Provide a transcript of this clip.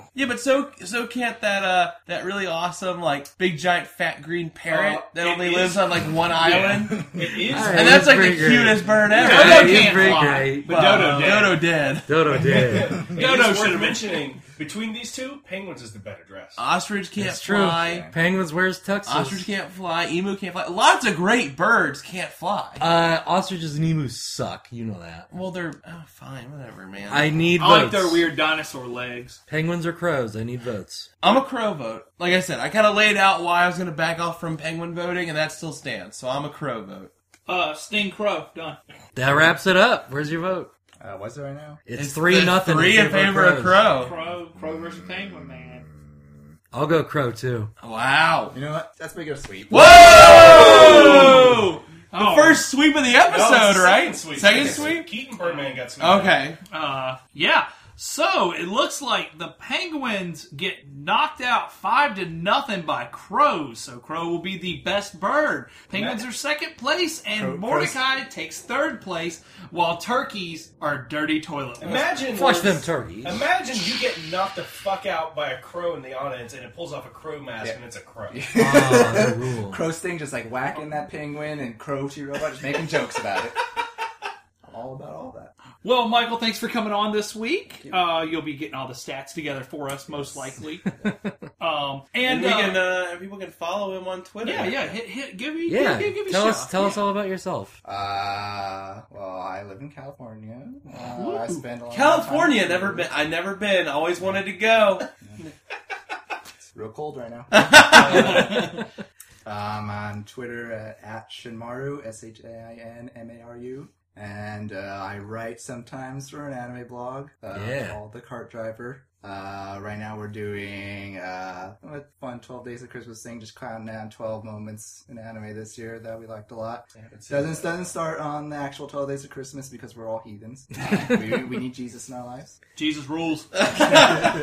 Yeah, but so so can't that uh that really awesome like big giant fat green parrot Uh, that it only is- lives on like one island, it is. All right. and that's like the Pretty great. cutest bird ever. Dodo Yeah, he's can't pretty fly. great. But Dodo did. Dodo dead. Dodo did. It No, no, is should've worth been. mentioning between these two, penguins is the better dress. Ostrich can't It's true. fly. Penguins wears tuxes. Ostrich can't fly. Emu can't fly. Lots of great birds can't fly. Uh, ostriches and emus suck. You know that. well, they're oh, fine, whatever, man. I need I like votes. their weird dinosaur legs. Penguins or crows? I need votes. I'm a crow vote. Like I said, I kind of laid out why I was going to back off from penguin voting, and that still stands. So I'm a crow vote. Uh, Sting Crow, done. That wraps it up. Where's your vote? uh, what's it right now? It's, It's three the nothing. Three in favor of crows. crow. Crow, Crow versus Penguin Man. I'll go crow too. Wow. You know what? Let's make it a sweep. Whoa! Oh, First sweep of the No, episode, it's the right? Oh, Sweep. Second Yes. sweep? Keaton Birdman got sweet. Okay. Uh, yeah. So it looks like the Penguins get knocked out five to nothing by Crows. So Crow will be the best bird. Penguins are second place, and Crow- Mordecai takes third place, while turkeys are dirty toilet. rolls. Imagine Flush them if- turkeys. Imagine you get knocked the fuck out by a crow in the audience, and it pulls off a crow mask, and it's a crow. Ah, the rule. Crow Sting just like whacking that penguin and Crow T Robot just making jokes about it. I'm all about all that. Well, Michael, thanks for coming on this week. Uh, you'll be getting all the stats together for us, most likely. um, and And we uh, can, uh, people can follow him on Twitter. yeah, yeah, hit, hit, give me, Yeah. give, give me a tell shout. us. Tell us all about yourself. Uh, well, I live in California. Uh, I spend a lot of my time- California, never been. I never been. Always wanted to go. real cold right now. um, on Twitter at, at Shinmaru, S H A I N M A R U. And uh, I write sometimes for an anime blog uh, Yeah. called The Cart Driver. Uh, right now we're doing uh, a fun 12 Days of Christmas thing, just counting down 12 moments in anime this year that we liked a lot. Doesn't, doesn't start on the actual 12 Days of Christmas because we're all heathens. we, we need Jesus in our lives. Jesus rules.